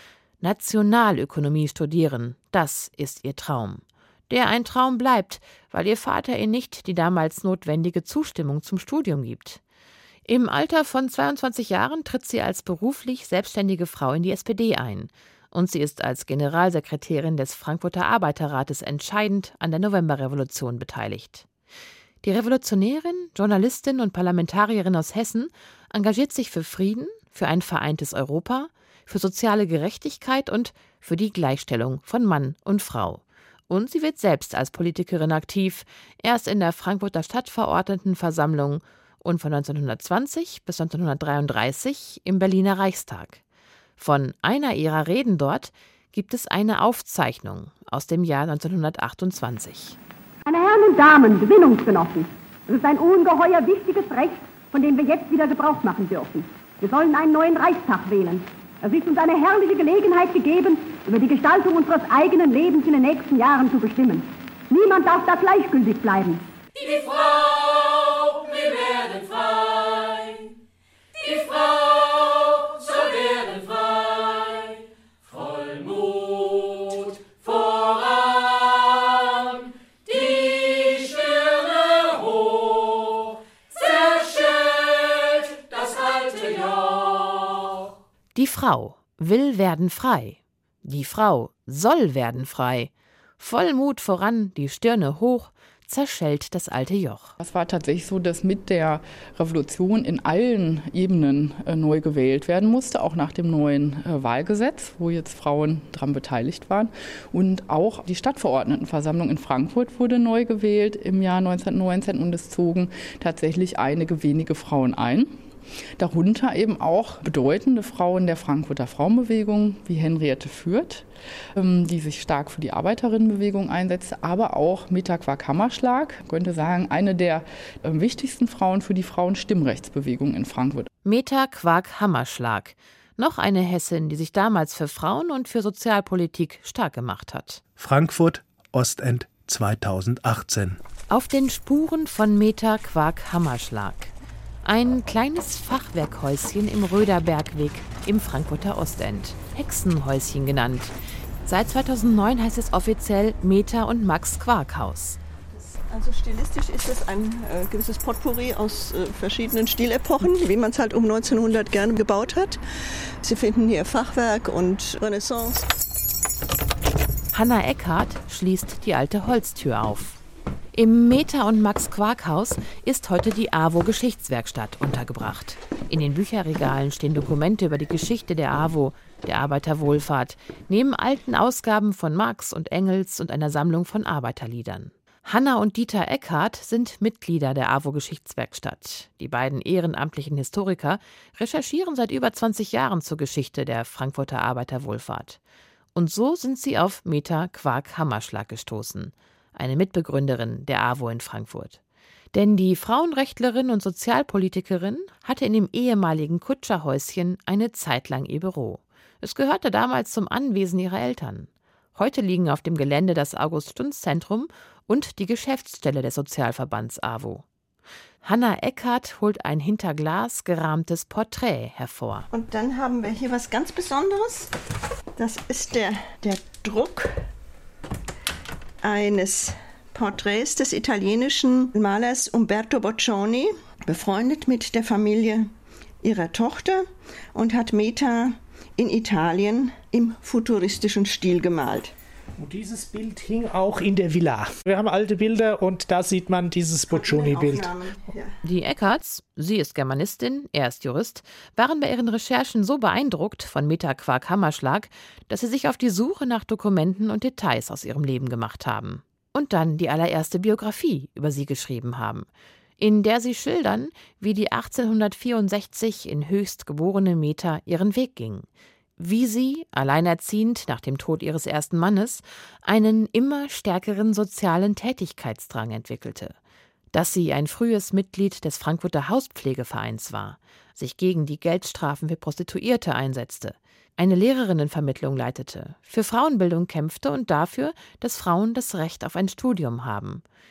Nationalökonomie studieren, das ist ihr Traum. Der ein Traum bleibt, weil ihr Vater ihr nicht die damals notwendige Zustimmung zum Studium gibt. Im Alter von 22 Jahren tritt sie als beruflich selbstständige Frau in die SPD ein. Und sie ist als Generalsekretärin des Frankfurter Arbeiterrates entscheidend an der Novemberrevolution beteiligt. Die Revolutionärin, Journalistin und Parlamentarierin aus Hessen engagiert sich für Frieden, für ein vereintes Europa, für soziale Gerechtigkeit und für die Gleichstellung von Mann und Frau. Und sie wird selbst als Politikerin aktiv, erst in der Frankfurter Stadtverordnetenversammlung und von 1920 bis 1933 im Berliner Reichstag. Von einer ihrer Reden dort gibt es eine Aufzeichnung aus dem Jahr 1928. Meine Herren und Damen, Gesinnungsgenossen, es ist ein ungeheuer wichtiges Recht, von dem wir jetzt wieder Gebrauch machen dürfen. Wir sollen einen neuen Reichstag wählen. Es ist uns eine herrliche Gelegenheit gegeben, über die Gestaltung unseres eigenen Lebens in den nächsten Jahren zu bestimmen. Niemand darf da gleichgültig bleiben. Die Frau, Frau will werden frei. Die Frau soll werden frei. Voll Mut voran, die Stirne hoch, zerschellt das alte Joch. Es war tatsächlich so, dass mit der Revolution in allen Ebenen äh, neu gewählt werden musste, auch nach dem neuen äh, Wahlgesetz, wo jetzt Frauen daran beteiligt waren. Und auch die Stadtverordnetenversammlung in Frankfurt wurde neu gewählt im Jahr 1919 und es zogen tatsächlich einige wenige Frauen ein. Darunter eben auch bedeutende Frauen der Frankfurter Frauenbewegung, wie Henriette Fürth, ähm, die sich stark für die Arbeiterinnenbewegung einsetzte, aber auch Meta Quack-Hammerschlag, könnte sagen, eine der äh, wichtigsten Frauen für die Frauenstimmrechtsbewegung in Frankfurt. Meta Quark Hammerschlag. Noch eine Hessin, die sich damals für Frauen und für Sozialpolitik stark gemacht hat. Frankfurt, Ostend 2018. Auf den Spuren von Meta Quark Hammerschlag. Ein kleines Fachwerkhäuschen im Röderbergweg im Frankfurter Ostend. Hexenhäuschen genannt. Seit 2009 heißt es offiziell Meta und Max Quark Haus. Also stilistisch ist es ein äh, gewisses Potpourri aus äh, verschiedenen Stilepochen, wie man es halt um 1900 gerne gebaut hat. Sie finden hier Fachwerk und Renaissance. Hanna Eckhardt schließt die alte Holztür auf. Im Meta- und Max-Quark-Haus ist heute die AWO Geschichtswerkstatt untergebracht. In den Bücherregalen stehen Dokumente über die Geschichte der AWO, der Arbeiterwohlfahrt, neben alten Ausgaben von Marx und Engels und einer Sammlung von Arbeiterliedern. Hanna und Dieter Eckhardt sind Mitglieder der AWO Geschichtswerkstatt. Die beiden ehrenamtlichen Historiker recherchieren seit über 20 Jahren zur Geschichte der Frankfurter Arbeiterwohlfahrt. Und so sind sie auf Meta Quark Hammerschlag gestoßen, eine Mitbegründerin der AWO in Frankfurt. Denn die Frauenrechtlerin und Sozialpolitikerin hatte in dem ehemaligen Kutscherhäuschen eine Zeit lang ihr Büro. Es gehörte damals zum Anwesen ihrer Eltern. Heute liegen auf dem Gelände das August-Stunz-Zentrum und die Geschäftsstelle des Sozialverbands AWO. Hanna Eckhardt holt ein hinter Glas gerahmtes Porträt hervor. Und dann haben wir hier was ganz Besonderes. Das ist der, der Druck eines Porträts des italienischen Malers Umberto Boccioni, befreundet mit der Familie ihrer Tochter und hat Meta in Italien im futuristischen Stil gemalt. Und dieses Bild hing auch in der Villa. Wir haben alte Bilder und da sieht man dieses Boccioni-Bild. Die Eckarts, sie ist Germanistin, er ist Jurist, waren bei ihren Recherchen so beeindruckt von Meta Quark Hammerschlag, dass sie sich auf die Suche nach Dokumenten und Details aus ihrem Leben gemacht haben. Und dann die allererste Biografie über sie geschrieben haben, in der sie schildern, wie die 1864 in Höchst geborene Meta ihren Weg ging wie sie, alleinerziehend nach dem Tod ihres ersten Mannes, einen immer stärkeren sozialen Tätigkeitsdrang entwickelte, dass sie ein frühes Mitglied des Frankfurter Hauspflegevereins war, sich gegen die Geldstrafen für Prostituierte einsetzte, eine Lehrerinnenvermittlung leitete, für Frauenbildung kämpfte und dafür, dass Frauen das Recht auf ein Studium haben,